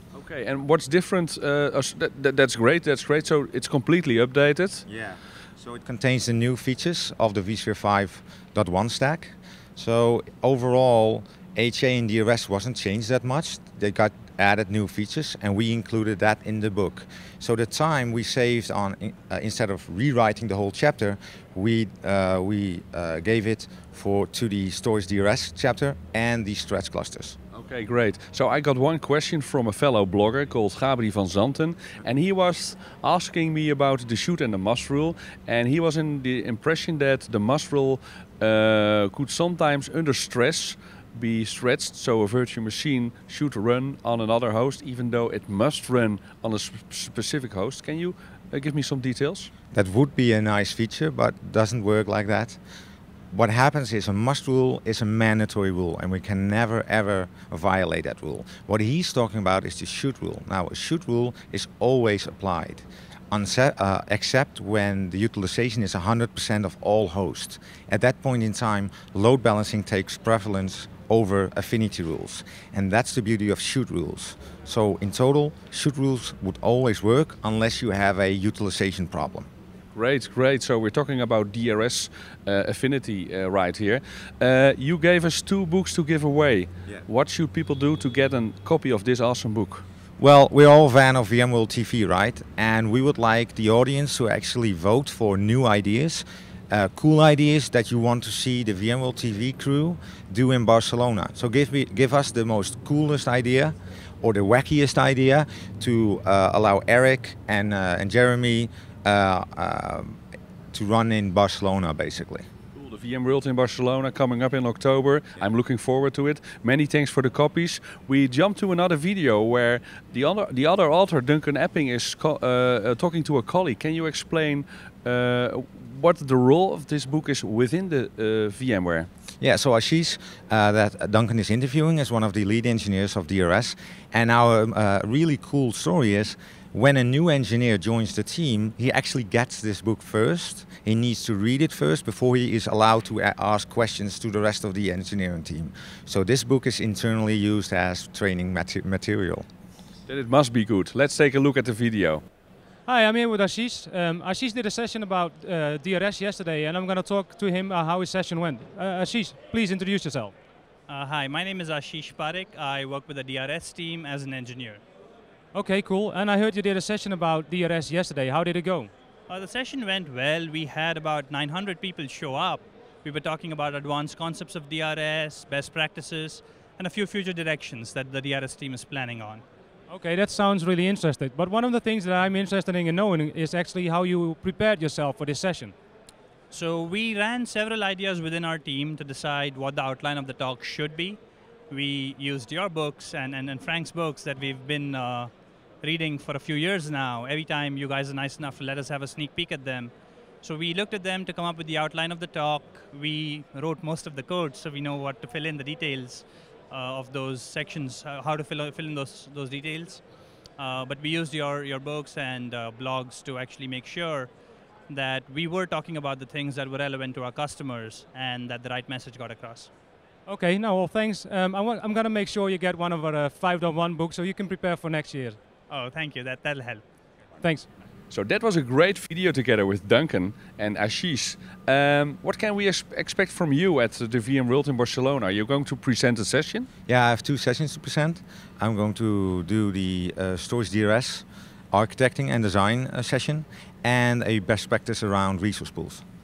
Okay, and what's different? Uh, that, that, that's great. That's great. So it's completely updated. Yeah. So it contains the new features of the vSphere 5.1 stack. So overall, HA and DRS wasn't changed that much. They got added new features and we included that in the book. So the time we saved on, uh, instead of rewriting the whole chapter, we, uh, we uh, gave it for to the storage DRS chapter and the stretch clusters. Okay, great. So I got one question from a fellow blogger called Gabrie van Zanten, and he was asking me about the should and the must rule, and he was in the impression that the must rule uh, could sometimes under stress be stretched so a virtual machine should run on another host even though it must run on a sp specific host. Can you uh, give me some details? That would be a nice feature but doesn't work like that. What happens is a must rule is a mandatory rule and we can never ever violate that rule. What he's talking about is the should rule. Now a should rule is always applied. Uh, except when the utilization is 100% of all hosts. At that point in time, load balancing takes prevalence over affinity rules. And that's the beauty of should rules. So in total, should rules would always work unless you have a utilization problem. Great, great. So we're talking about DRS uh, affinity uh, right here. Uh, you gave us two books to give away. Yeah. What should people do to get a copy of this awesome book? Well, we're all fan of VMworld TV, right? And we would like the audience to actually vote for new ideas uh, cool ideas that you want to see the VMworld TV crew do in Barcelona. So give me, give us the most coolest idea or the wackiest idea to uh, allow Eric and uh, and Jeremy to run in Barcelona, basically. Cool. The VMworld in Barcelona coming up in October. Yeah. I'm looking forward to it. Many thanks for the copies. We jump to another video where the other the other author Duncan Epping is uh, uh, talking to a colleague. Can you explain? what the role of this book is within the uh, VMware. Yeah, so Ashish, uh, that Duncan is interviewing, is one of the lead engineers of DRS. And our uh, really cool story is when a new engineer joins the team, he actually gets this book first. He needs to read it first before he is allowed to ask questions to the rest of the engineering team. So this book is internally used as training material. Then it must be good. Let's take a look at the video. Hi, I'm here with Ashish. Um, Ashish did a session about uh, DRS yesterday, and I'm going to talk to him uh, how his session went. Uh, Ashish, please introduce yourself. Uh, hi, my name is Ashish Parekh. I work with the DRS team as an engineer. Okay, cool. And I heard you did a session about DRS yesterday. How did it go? Uh, the session went well. We had about 900 people show up. We were talking about advanced concepts of DRS, best practices, and a few future directions that the DRS team is planning on. Okay, that sounds really interesting. But one of the things that I'm interested in knowing is actually how you prepared yourself for this session. So we ran several ideas within our team to decide what the outline of the talk should be. We used your books and, and, and Frank's books that we've been uh, reading for a few years now. Every time you guys are nice enough to let us have a sneak peek at them. So we looked at them to come up with the outline of the talk. We wrote most of the code so we know what to fill in the details. Uh, of those sections, uh, how to fill, fill in those, those details. Uh, but we used your, your books and blogs to actually make sure that we were talking about the things that were relevant to our customers and that the right message got across. Okay, no, well, thanks. Um, I am going to make sure you get one of our uh, 5.1 books so you can prepare for next year. Oh, thank you. That, that'll help. Thanks. So that was a great video together with Duncan and Ashish. Um, what can we expect from you at the VMworld in Barcelona? Are you going to present a session? Yeah, I have two sessions to present. I'm going to do the uh, storage DRS architecting and design uh, session and a best practice around resource pools.